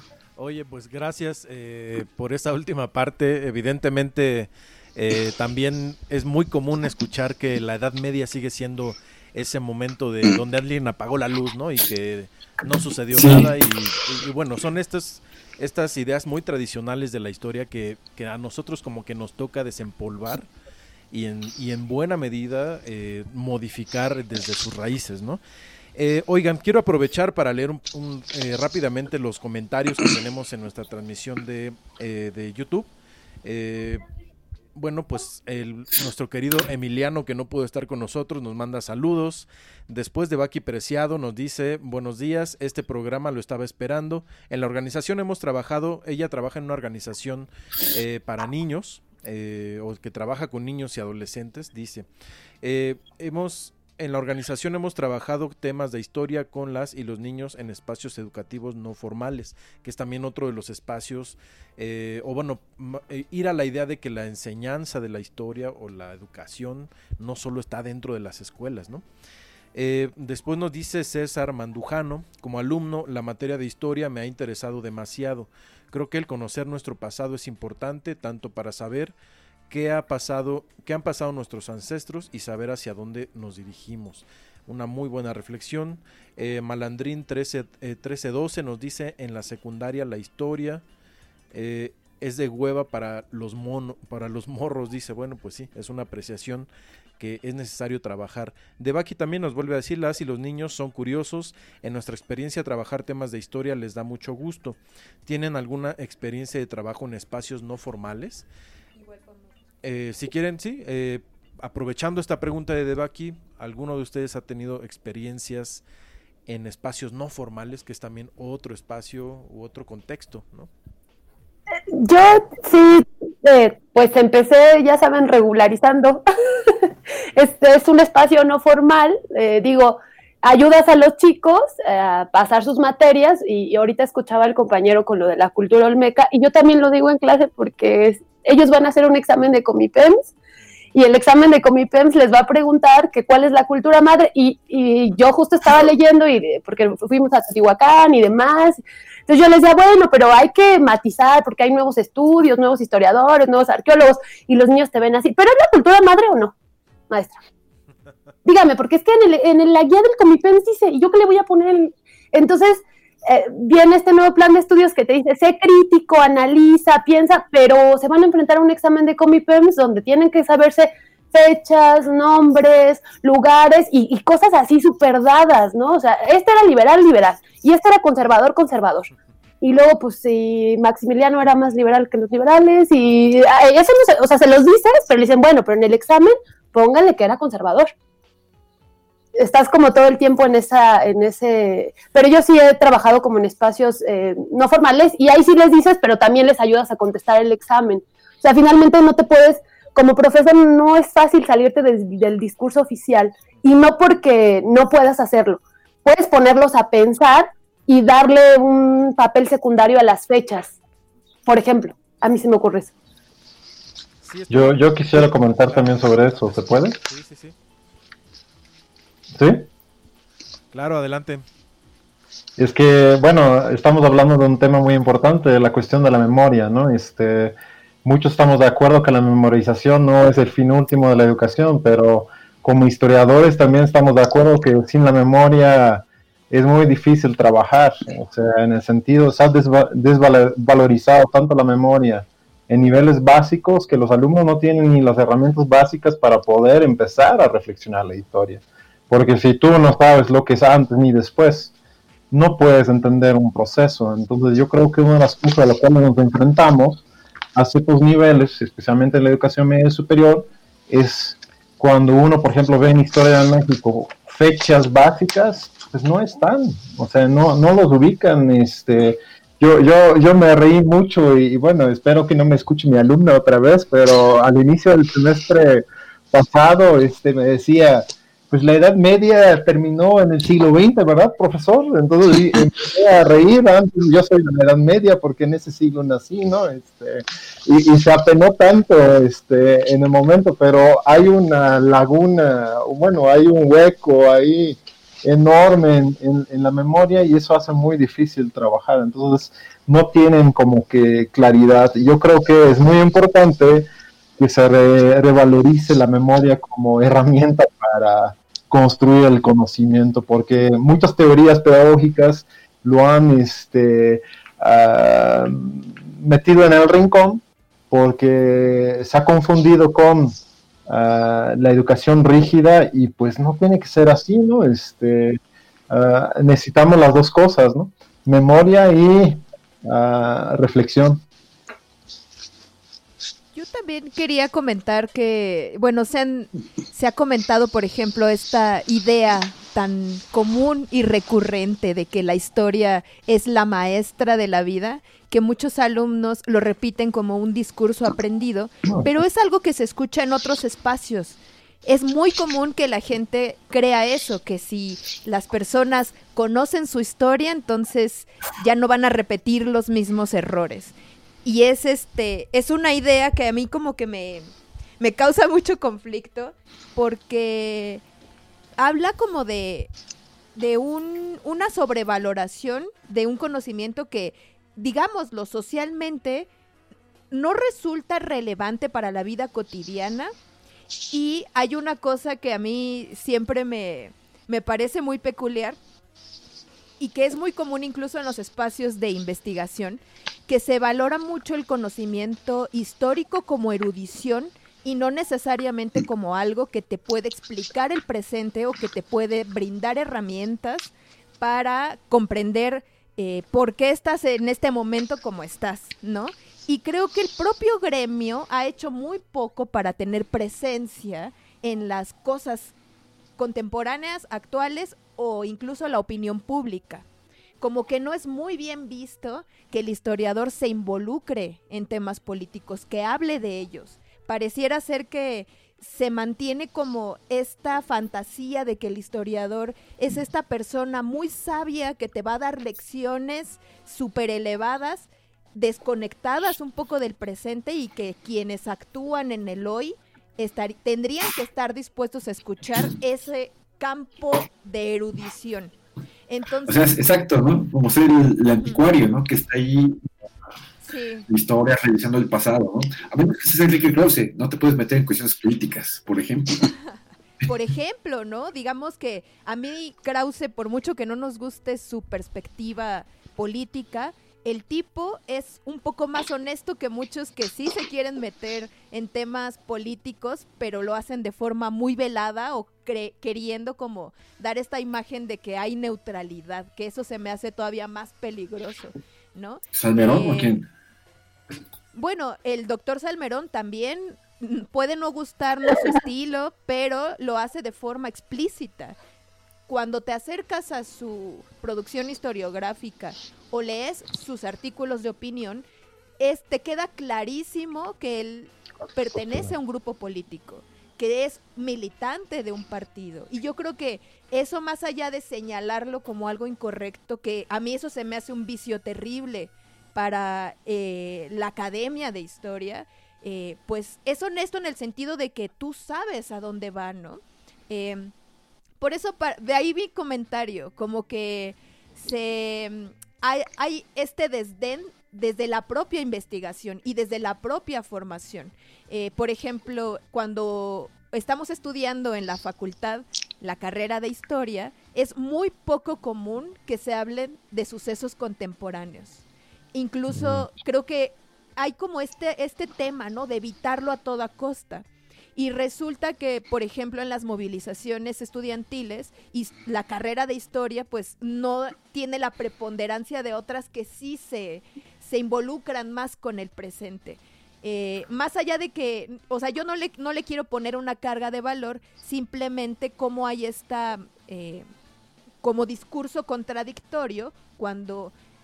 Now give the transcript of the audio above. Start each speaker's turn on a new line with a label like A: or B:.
A: Oye, pues gracias eh, por esa última parte, evidentemente eh, también es muy común escuchar que la Edad Media sigue siendo ese momento de donde alguien apagó la luz, ¿no? Y que no sucedió sí. nada y, y, y bueno, son estas estas ideas muy tradicionales de la historia que, que, a nosotros como que nos toca desempolvar y en, y en buena medida eh, modificar desde sus raíces, ¿no? Eh, oigan, quiero aprovechar para leer un, eh, rápidamente los comentarios que tenemos en nuestra transmisión de, eh, de YouTube. Bueno, pues el, nuestro querido Emiliano, que no pudo estar con nosotros, nos manda saludos. Después de Baki Preciado nos dice, buenos días, este programa lo estaba esperando. En la organización hemos trabajado, ella trabaja en una organización eh, para niños, eh, o que trabaja con niños y adolescentes, dice. Eh, hemos en la organización hemos trabajado temas de historia con las y los niños en espacios educativos no formales, que es también otro de los espacios, eh, o bueno, ir a la idea de que la enseñanza de la historia o la educación no solo está dentro de las escuelas, ¿no? Eh, después nos dice César Mandujano, como alumno, la materia de historia me ha interesado demasiado. Creo que el conocer nuestro pasado es importante tanto para saber qué ha pasado, qué han pasado nuestros ancestros y saber hacia dónde nos dirigimos. Una muy buena reflexión. Eh, Malandrín 13, eh, 1312 nos dice en la secundaria la historia eh, es de hueva para los para los morros, dice. Bueno, pues sí, es una apreciación que es necesario trabajar. Debaki también nos vuelve a decir, las y los niños son curiosos, en nuestra experiencia trabajar temas de historia les da mucho gusto. ¿Tienen alguna experiencia de trabajo en espacios no formales? Eh, si quieren, sí, eh, aprovechando esta pregunta de Debaki, ¿alguno de ustedes ha tenido experiencias en espacios no formales, que es también otro espacio u otro contexto, ¿no?
B: Yo sí, eh, pues empecé, ya saben, regularizando. este es un espacio no formal, eh, digo, ayudas a los chicos a pasar sus materias y, y, ahorita escuchaba al compañero con lo de la cultura olmeca y yo también lo digo en clase porque ellos van a hacer un examen de Comipems y el examen de Comipems les va a preguntar que cuál es la cultura madre y, y yo justo estaba leyendo y porque fuimos a Teotihuacán y demás entonces yo les decía, bueno, pero hay que matizar porque hay nuevos estudios, nuevos historiadores, nuevos arqueólogos, y los niños te ven así. ¿Pero es la cultura madre o no, maestra? Dígame, porque es que en, el, en la guía del Comipens dice, ¿y yo qué le voy a poner? Entonces, eh, viene este nuevo plan de estudios que te dice, sé crítico, analiza, piensa, pero se van a enfrentar a un examen de Comipens donde tienen que saberse fechas, nombres, lugares y, cosas así súper dadas, ¿no? O sea, este era liberal, liberal, y este era conservador, conservador. Y luego, pues, si Maximiliano era más liberal que los liberales, y eso no se, o sea, se los dices, pero le dicen, bueno, pero en el examen, póngale que era conservador. Estás como todo el tiempo en esa, en ese, pero yo sí he trabajado como en espacios eh, no formales, y ahí sí les dices, pero también les ayudas a contestar el examen. O sea, finalmente no te puedes como profesor no es fácil salirte del discurso oficial y no porque no puedas hacerlo. Puedes ponerlos a pensar y darle un papel secundario a las fechas. Por ejemplo, a mí se me ocurre eso.
C: yo, yo quisiera comentar también sobre eso, ¿se puede? Sí, sí, sí. ¿Sí?
A: Claro, adelante.
C: Es que, bueno, estamos hablando de un tema muy importante, la cuestión de la memoria, ¿no? Este, muchos estamos de acuerdo que la memorización no es el fin último de la educación, pero como historiadores también estamos de acuerdo que sin la memoria es muy difícil trabajar, o sea, en el sentido, se ha desvalorizado tanto la memoria en niveles básicos que los alumnos no tienen ni las herramientas básicas para poder empezar a reflexionar la historia. Porque si tú no sabes lo que es antes ni después, no puedes entender un proceso. Entonces yo creo que una de las cosas a las cuales nos enfrentamos a ciertos niveles, especialmente en la educación media superior, es cuando uno, por ejemplo, ve en Historia de México fechas básicas pues no están, o sea, no, no los ubican, este, yo, yo, yo me reí mucho y, bueno, espero que no me escuche mi alumno otra vez, pero al inicio del semestre pasado, este, me decía, pues la Edad Media terminó en el siglo XX, ¿verdad, profesor? Entonces empecé a reír, antes yo soy de la Edad Media porque en ese siglo nací, ¿no? Este, y, y, se apenó tanto este, en el momento, pero hay una laguna, bueno, hay un hueco ahí enorme en, la memoria y eso hace muy difícil trabajar. Entonces no tienen como que claridad. Yo creo que es muy importante que se revalorice la memoria como herramienta para construir el conocimiento, porque muchas teorías pedagógicas lo han este, ah, metido en el rincón porque se ha confundido con la educación rígida y pues no tiene que ser así, ¿no? Este, necesitamos las dos cosas, ¿no? Memoria y reflexión.
D: Yo también quería comentar que, bueno, se, se ha comentado, por ejemplo, esta idea tan común y recurrente de que la historia es la maestra de la vida que muchos alumnos lo repiten como un discurso aprendido, pero es algo que se escucha en otros espacios. Es muy común que la gente crea eso, que si las personas conocen su historia, entonces ya no van a repetir los mismos errores. Y es este, es una idea que a mí como que me, me causa mucho conflicto, porque habla como de, de un, una sobrevaloración de un conocimiento que digámoslo, socialmente no resulta relevante para la vida cotidiana. Y hay una cosa que a mí siempre me, me parece muy peculiar y que es muy común incluso en los espacios de investigación, que se valora mucho el conocimiento histórico como erudición y no necesariamente como algo que te puede explicar el presente o que te puede brindar herramientas para comprender eh, por qué estás en este momento como estás, ¿no? Y creo que el propio gremio ha hecho muy poco para tener presencia en las cosas contemporáneas, actuales o incluso la opinión pública. Como que no es muy bien visto que el historiador se involucre en temas políticos, que hable de ellos. Pareciera ser que se mantiene como esta fantasía de que el historiador es esta persona muy sabia que te va a dar lecciones súper elevadas, desconectadas un poco del presente y que quienes actúan en el hoy tendrían que estar dispuestos a escuchar ese campo de erudición.
E: Entonces, exacto, ¿no? Como ser el, anticuario, ¿no? Que está ahí sí. historia, revisando el pasado, ¿no? A menos que seas Enrique Krause, no te puedes meter en cuestiones políticas, por ejemplo.
D: por ejemplo, ¿no? Digamos que a mí Krause, por mucho que no nos guste su perspectiva política, el tipo es un poco más honesto que muchos que sí se quieren meter en temas políticos, pero lo hacen de forma muy velada o queriendo como dar esta imagen de que hay neutralidad, que eso se me hace todavía más peligroso, ¿no?
E: ¿Salmerón o eh, quién?
D: Bueno, el doctor Salmerón también puede no gustarnos su estilo, pero lo hace de forma explícita. Cuando te acercas a su producción historiográfica o lees sus artículos de opinión, te queda clarísimo que él pertenece a un grupo político, que es militante de un partido. Y yo creo que eso más allá de señalarlo como algo incorrecto, que a mí eso se me hace un vicio terrible para eh, la academia de historia, eh, pues es honesto en el sentido de que tú sabes a dónde va, ¿no? Em, por eso, de ahí mi comentario, como que se hay, hay este desdén desde la propia investigación y desde la propia formación. Eh, por ejemplo, cuando estamos estudiando en la facultad la carrera de historia, es muy poco común que se hablen de sucesos contemporáneos. Incluso creo que hay como este, este tema, ¿no? De evitarlo a toda costa. Y resulta que, por ejemplo, en las movilizaciones estudiantiles y la carrera de historia, pues no tiene la preponderancia de otras que sí se, se involucran más con el presente. Eh, más allá de que, o sea, yo no le, no le quiero poner una carga de valor, simplemente como hay esta, eh, como discurso contradictorio cuando